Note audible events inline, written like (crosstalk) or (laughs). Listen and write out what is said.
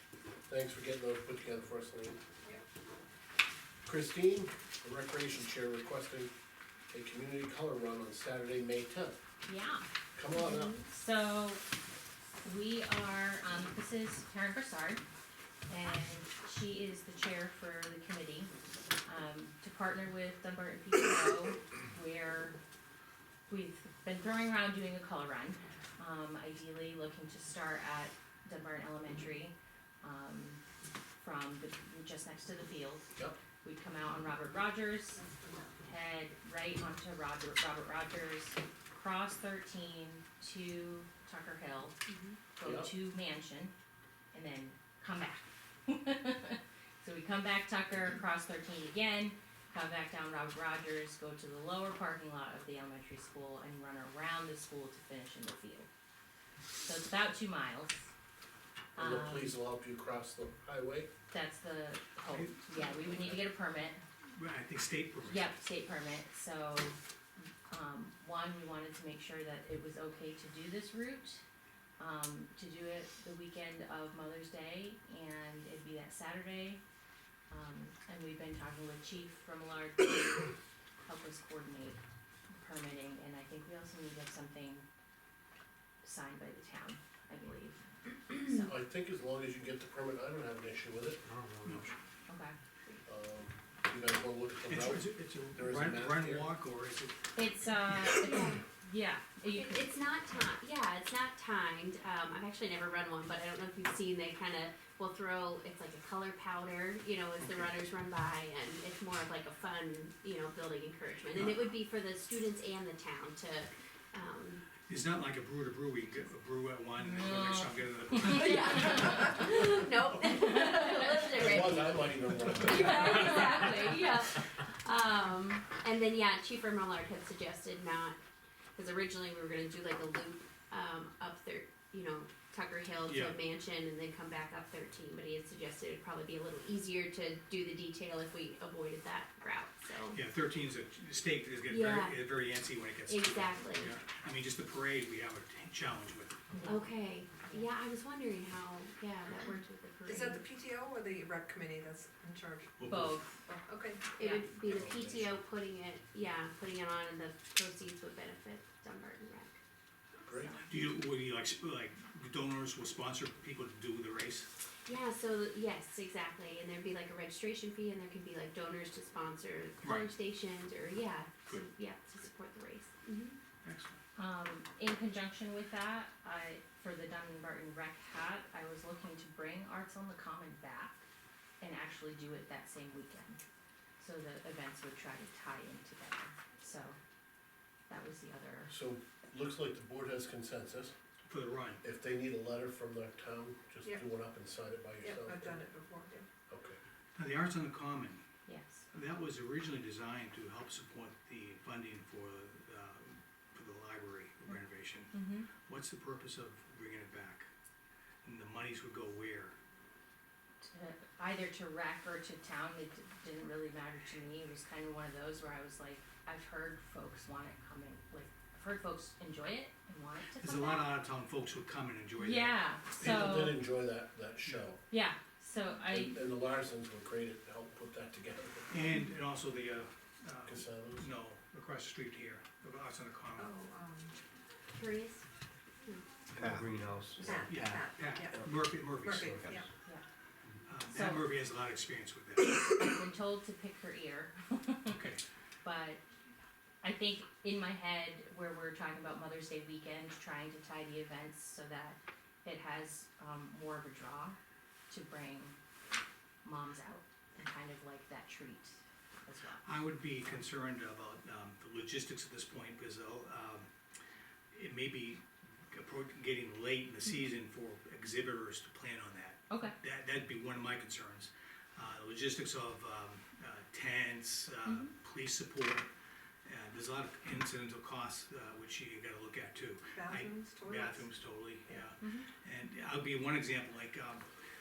Thanks for getting those put together for us, Lean. Yep. Christine, the recreation chair requesting a community color run on Saturday, May tenth. Yeah. Come on up. So we are, um, this is Karen Broussard, and she is the chair for the committee, um, to partner with Dunbarton PTO, where we've been throwing around doing a color run. Um, ideally looking to start at Dunbarton Elementary, um, from the, just next to the field. Yep. We'd come out on Robert Rogers, head right onto Robert, Robert Rogers, cross thirteen to Tucker Hill, go Yep. to Mansion, and then come back. (laughs) so we come back Tucker, cross thirteen again, come back down Robert Rogers, go to the lower parking lot of the elementary school, and run around the school to finish in the field. So it's about two miles. Mm-hmm. And the Uh-huh. Um, police will help you cross the highway. That's the hope. Yeah, we would need to get a permit. Right, I think state permit. Yep, state permit, so, um, one, we wanted to make sure that it was okay to do this route. Um, to do it the weekend of Mother's Day, and it'd be that Saturday. Um, and we've been talking with Chief from Lark to help us coordinate permitting, and I think we also need to have something signed by the town, I believe. So, I think as long as you get the permit, I don't have an issue with it. No, no, no. okay. Um, you guys wanna look at the It's, route? it's, a- it's a There is a run, map run here. walk or is it? It's, uh, it's- yeah, you It, could, it's not timed. Yeah, it's not timed. Um, I've actually never run one, but I don't know if you've seen. They kind of will throw. It's like a color powder, you know, as the runners run by, and it's more of like a fun, you know, building encouragement. And it would be for the students and the town to. Um, (laughs) It's not like a brew to brew, we get a brew at one and then the No. next time get another. (laughs) nope. (laughs) There's Literally. one I might even want. Yeah, (laughs) exactly. Yeah. Um, and then yeah, Chief Merlard had suggested not because originally we were gonna do like a loop um, up there, you know, Tucker Hill to Yeah. Mansion, and then come back up 13. But he had suggested it'd probably be a little easier to do the detail if we avoided that route. So Yeah, thirteen's a state, is getting Yeah. very, very antsy when it gets. to that. Exactly. Yeah. I mean, just the parade, we have a challenge with. Mm-hmm. okay, yeah, I was wondering how yeah that worked with the parade. Is that the PTO or the rec committee that's in charge? Oh, both, Okay. it would be the PTO putting it yeah putting it on, and the proceeds would benefit Dumbarton Rec. Great. Do you, would you like, sp- like donors will sponsor people to do the race? Yeah, so yes, exactly. And there'd be like a registration fee and there could be like donors to sponsor Right. polling stations or yeah, to, Good. yeah, to support the race. hmm Excellent. Um, in conjunction with that, I, for the Dunbarton Rec hat, I was looking to bring Arts on the Common back and actually do it that same weekend. So the events would try to tie in together, so that was the other, So, looks like the board has consensus. For the run, If they need a letter from their town, just Yep. do one up and sign it by Yep, yourself. I've done it before, yeah. Okay. now the Arts on the Common, yes, that was originally designed to help support the funding for, uh, for the library renovation. Mhm. What's the purpose of bringing it back? And the monies would go where? to, either to rec or to town, it d- didn't really matter to me, it was kind of one of those where I was like, I've heard folks want it coming, like, I've heard folks enjoy it and want it to There's a come lot of back. out-of-town folks who come and enjoy that. Yeah, People did so, enjoy that, that show. yeah, so I, And and the Larsens were great at help put that together. And, and also the, uh, uh, Casanos. no, across the street here, the Arts on the Oh, Common. um, Curious? greenhouse. Pat, Yeah, Pat, Pat yeah. Murphy, Murphy's. Murphy, yeah. Uh, Pat So- Murphy has a lot of experience with that. I've been told to pick her ear. Okay, but I think in my head where we're talking about Mother's Day weekend, trying to tie the events so that it has um, more of a draw to bring moms out and kind of like that treat as well. I would be concerned about, um, the logistics at this point, because, uh, um, it may be appro- getting late in the season for exhibitors to plan on that. Okay. That, that'd be one of my concerns. Uh, logistics of, um, uh, tents, uh, police support, uh, there's a lot of incidental costs, uh, which you gotta look at too. I- Bathrooms, toilets. Bathrooms, totally, yeah. Mhm. And I'll give you one example, like, um,